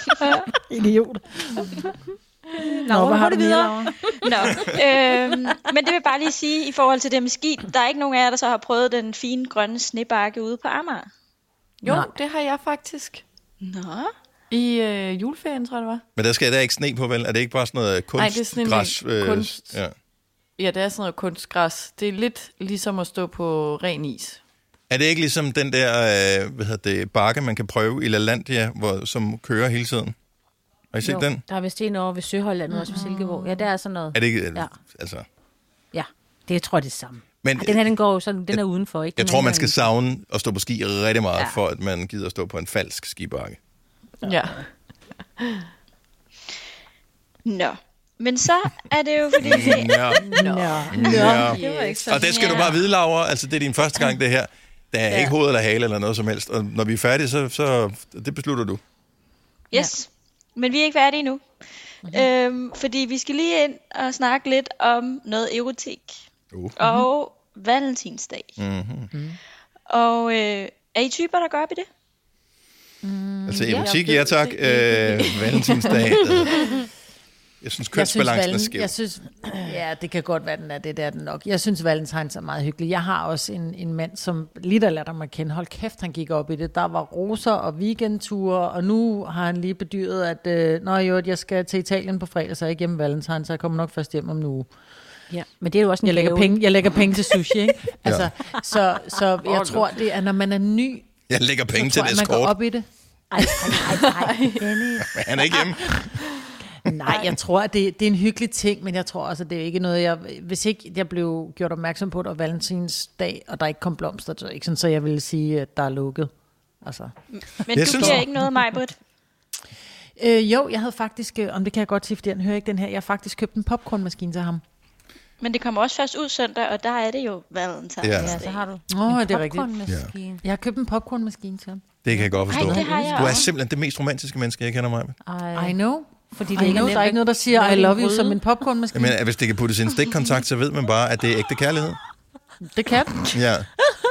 Idiot. Nå, Nå hvor hvad går har det du mere, videre? Laura? Nå, øhm, men det vil jeg bare lige sige i forhold til det med ski. Der er ikke nogen af jer, der så har prøvet den fine grønne snebakke ude på Amager. Jo, Nej. det har jeg faktisk. Nå, I øh, juleferien, tror jeg, det var. Men der skal der er ikke sne på, vel? Er det ikke bare sådan noget kunst? Nej, det er sådan en græs, lille kunst. Ja. Ja, det er sådan noget kunstgræs. Det er lidt ligesom at stå på ren is. Er det ikke ligesom den der øh, hvad hedder det, bakke, man kan prøve i LaLandia, hvor, som kører hele tiden? Har I set Jo, den? Der er vist en over ved Søholland, mm. også ved Silkeborg. Ja, der er sådan noget. Er det ikke, ja. Ja. altså, Ja, det jeg tror jeg det er det samme. men Ja, den her, den går jo sådan, den er udenfor, ikke? Den jeg tror, er man skal herinde. savne at stå på ski rigtig meget, ja. Ja. for at man gider at stå på en falsk skibakke. Ja. ja. nå. Men så er det jo fordi... Det, Ja. Ja. det var ikke så Og det skal du bare vide, Laura. Altså, det er din første gang, det her. Der er ja. ikke hoved eller hale eller noget som helst. Og når vi er færdige, så, så det beslutter du. Yes. Ja. Men vi er ikke færdige endnu. Mm-hmm. Øhm, fordi vi skal lige ind og snakke lidt om noget erotik. Uh. Og valentinsdag. Mm-hmm. Og øh, er I typer, der går op i det? Altså ja. erotik, Jeg ja ved tak. det Øh, valentinsdag. Altså, jeg synes, Jeg synes, kønsbalancen er valen- skæv. Jeg synes, ja, det kan godt være, den er det, der den nok. Jeg synes, Valentines er meget hyggelig. Jeg har også en, en mand, som lige der lader mig kende. Hold kæft, han gik op i det. Der var roser og weekendture, og nu har han lige bedyret, at øh, Nå, jo, at jeg skal til Italien på fredag, så er jeg ikke hjemme Valentines, så jeg kommer nok først hjem om en uge. Ja, men det er jo også en Jeg lægger, gave. penge, jeg lægger penge til sushi, ikke? Altså, så, så jeg tror, det er, når man er ny, Jeg lægger penge så til tror jeg, det man går skort. op i det. Ej, ej, ej, ej, Dennis. Han er ikke hjemme. Nej, jeg tror, at det, det er en hyggelig ting, men jeg tror også, at det er ikke noget, jeg... Hvis ikke jeg blev gjort opmærksom på, at det var valentinsdag, og der ikke kom blomster, så, ikke sådan, så jeg ville sige, at der er lukket. Altså. Men Jeg du synes- giver ikke noget, Majbrit. Øh, jo, jeg havde faktisk... øh, Om det kan jeg godt sige, fordi han hører ikke den her. Jeg har faktisk købt en popcornmaskine til ham. Men det kommer også først ud søndag, og der er det jo valentinsdag. Ja. Ja, så har du Åh, oh, det er rigtigt. popcornmaskine. Jeg har købt en popcornmaskine til ham. Det kan jeg godt forstå. Ej, det har jeg du er også. simpelthen det mest romantiske menneske, jeg kender mig. Ej, I know. fordi I det ikke know, nemt der er at ikke noget, der siger, lave I din love you gryde. som en popcornmaskine. Men hvis det kan puttes i en stikkontakt, så ved man bare, at det er ægte kærlighed. Det kan den. Ja.